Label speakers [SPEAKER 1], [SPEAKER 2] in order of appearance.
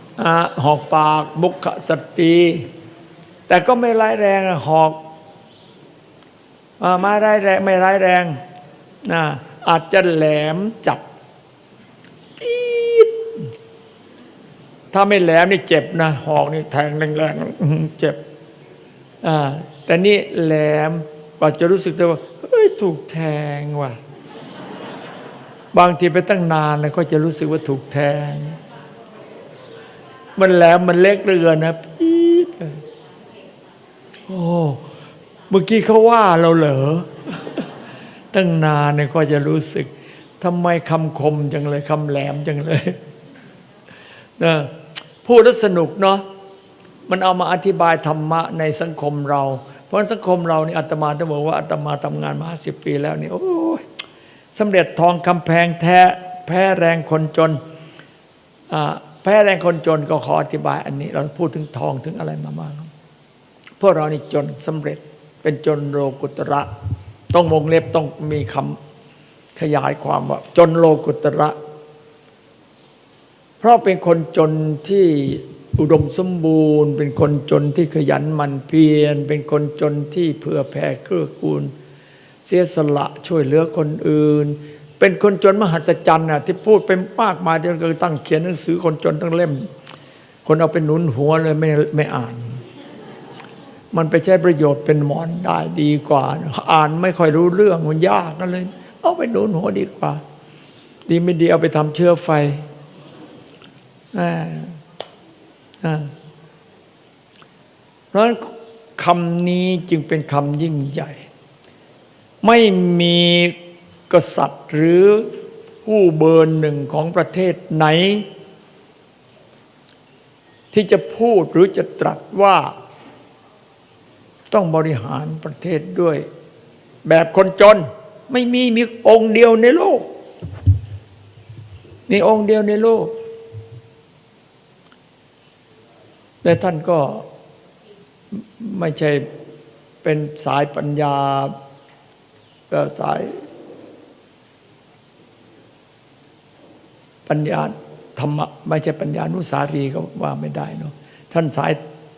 [SPEAKER 1] อะหอกปากมุขสตรีแต่ก็ไม่ร้ายแรงอะหอกอ่าไม่ร้ายแรงไม่ร้ายแรงนะอาจจะแหลมจับปี๊ด ถ้าไม่แหลมนี่เจ็บนะหอกนี่แทงแรงๆเจ็บอ่าแต่นี่แหลมกว่าจะรู้สึกได้ว่าเฮ้ยถูกแทงว่ะ บางทีไปตั้งนานแล้วก็จะรู้สึกว่าถูกแทง มันแหลมมันเล็กเหลือเกินนะปี๊ดโอ้เมื่อกี้เขาว่าเราเหรอตั้งนานเนี่ยก็จะรู้สึกทำไมคำคมจังเลยคำแหลมจังเลย นะพูดแล้วสนุกเนาะมันเอามาอธิบายธรรมะในสังคมเรา เพราะสังคมเรานี่อาตมาต้องบอกว่าอาตมาทำงานมาสิปีแล้วนี่โอ้ยสำเร็จทองคำแพงแท้แพ้แรงคนจนแพ้แรงคนจนก็ขออธิบายอันนี้ เราพูดถึงทองถึงอะไรมามากพวกเรานี่จนสำเร็จเป็นจนโลกุตระ ต้องวงเล็บต้องมีคำขยายความว่า จนโลกุตระ เพราะเป็นคนจนที่อุดมสมบูรณ์ เป็นคนจนที่ขยันหมั่นเพียร เป็นคนจนที่เพื่อแผ่เกื้อกูล เสียสละช่วยเหลือคนอื่น เป็นคนจนมหัศจรรย์น่ะที่พูดเป็นมากมายจนกระทั่งเขียนหนังสือคนจนทั้งเล่ม คนเอาไปหนุนหัวเลยไม่ไม่อ่าน มันไปใช้ประโยชน์เป็นหมอนได้ดีกว่า อ่านไม่ค่อยรู้เรื่องมันยากกันเลย เอาไปหนุนหัวดีกว่า ดีไม่ดีเอาไปทำเชื้อไฟ เพราะคำนี้จึงเป็นคำยิ่งใหญ่ ไม่มีกษัตริย์หรือผู้เบอร์หนึ่งของประเทศไหน ที่จะพูดหรือจะตรัสว่า ต้องบริหารประเทศด้วย แบบคนจนไม่มีมีองค์เดียวในโลกมีองค์เดียวในโลก และท่านก็ไม่ใช่เป็นสายปัญญาก็สายปัญญาธรรมะไม่ใช่ปัญญานุสารีก็ว่าไม่ได้เนาะท่านสาย